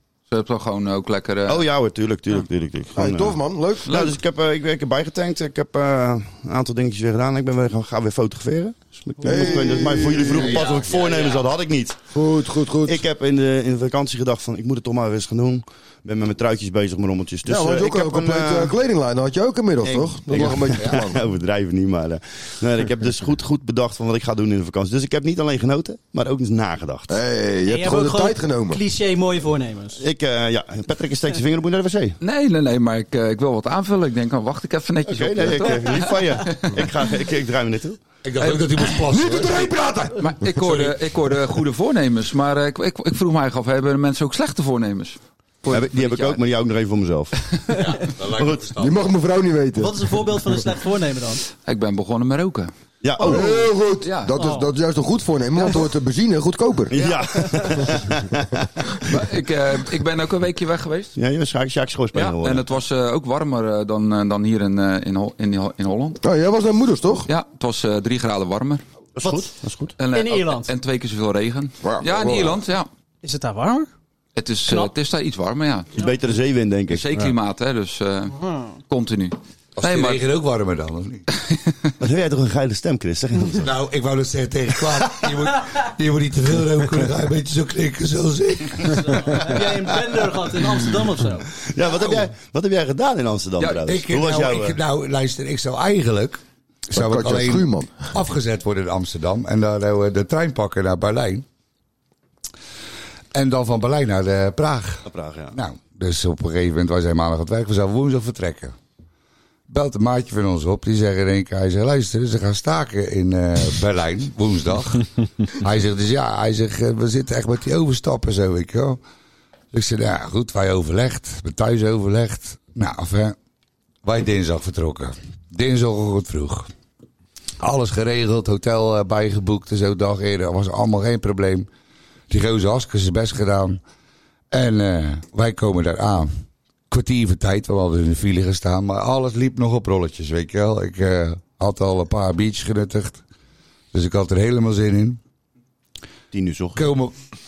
hebben toch gewoon ook lekker... eh, Hmm. Oh ja hoor, tuurlijk, tuurlijk, tuurlijk. tuurlijk. Hey, Gewoon, tof eh, man, leuk. Nou, dus ik heb, eh, ik, ik heb bijgetankt. Ik heb eh, een aantal dingetjes weer gedaan. Ik ben weer, gaan- ga weer fotograferen. Dus ik moet- Hey. dus maar voor jullie vroegen pas of ik Ja, voornemens had, had ik niet. Goed, goed, goed. Ik heb in de, in de vakantie gedacht van, ik moet het toch maar weer eens gaan doen. Ik ben met mijn truitjes bezig, mijn rommeltjes. Dus, ja, want eh, je ik ook een heb een, complete eh, eh, kledinglijn had je ook inmiddels, ik- toch? Dat ik- lag een beetje te lang. Ja, overdrijven niet, maar eh, nee, ik heb dus goed, goed bedacht van wat ik ga doen in de vakantie. Dus ik heb niet alleen genoten, maar ook eens nagedacht. hey, je En hebt gewoon de ook tijd genomen. Cliché mooie voornemens. Ik, eh, ja, Patrick, je steekt je vinger op, moet je naar de wc. Nee, nee, nee, maar ik, eh, ik wil wat aanvullen. Ik denk, oh, wacht ik even netjes Oké, op. nee, eh, ik, toch? eh, lief van je. Ik, ga, ik, ik draai me niet toe. Ik dacht ook dat hij moest plassen. hoor. Oh, Maar ik hoorde, ik hoorde goede voornemens, maar eh, ik, ik, ik vroeg mij af, hebben mensen ook slechte voornemens? Voor- Heb ik- die heb voor dit ik ook, jaar? maar die hou ik nog even voor mezelf. Dat lijkt me Goed. verstandig. Die mag mevrouw niet weten. Wat is een voorbeeld van een slecht voornemen dan? Ik ben begonnen met roken. Ja, oh. Heel goed. Ja. Dat, oh. is, dat is juist een goed voornemen, want dan wordt de benzine goedkoper. Ja, Maar ik, eh, ik ben ook een weekje weg geweest. ja, ja Sjaak, Sjaak Schoorspeler Ja, geworden. en het was eh, ook warmer eh, dan, eh, dan hier in, eh, in, Hol- in, Hol- in Holland. Nou, jij was naar moeders, toch? Ja, het was eh, drie graden warmer. dat is Wat? goed. Dat is goed. En, eh, In ook- Ierland? En twee keer zoveel regen. Wauw. Ja, in Wow. Ierland, ja. Is het daar warm? Het is, eh, Knap. het is daar iets warmer, ja. Iets betere zeewind, denk ik. Zeeklimaat, hè, dus eh, Hmm. continu. Als die regen ook warmer dan, of niet? Wat heb jij toch een geile stem, Chris? Zeg eens. Nou, ik wou dat zeggen tegen Klaas. Je moet, je moet niet te veel roken, dan ga je een beetje zo knikken zoals ik. Heb jij een bender gehad in Amsterdam of zo? Ja, wat heb, jij, wat heb jij gedaan in Amsterdam Ja, trouwens? oh. ik Hoe was nou, jouw... ik, eh, nou, luister, ik zou eigenlijk... Zou ik Katja alleen Schuurman. afgezet worden in Amsterdam en dan eh, de trein pakken naar Berlijn. En dan van Berlijn naar eh, Praag. Praag, ja. Nou, dus op een gegeven moment, wij zijn maandag aan het werk, we zouden woensdag vertrekken. Belt een maatje van ons op, die zegt in één keer, hij zegt, luister, ze gaan staken in eh, Berlijn, woensdag. hij zegt, dus ja, hij zegt, eh, we zitten echt met die overstappen zo, ik joh. Dus ik zeg, nou ja, goed, wij overlegd, we thuis overlegd. Nou, of, hè, wij dinsdag vertrokken. Dinsdagochtend vroeg. Alles geregeld, hotel eh, bijgeboekt en zo, dag eerder, was allemaal geen probleem. Die gozer Haskes is best gedaan. En eh, wij komen daar aan. Kwartier van tijd, we hadden in de file gestaan. Maar alles liep nog op rolletjes, weet je wel. Ik eh, had al een paar biertjes genuttigd. Dus ik had er helemaal zin in. Tien uur zocht. Komen,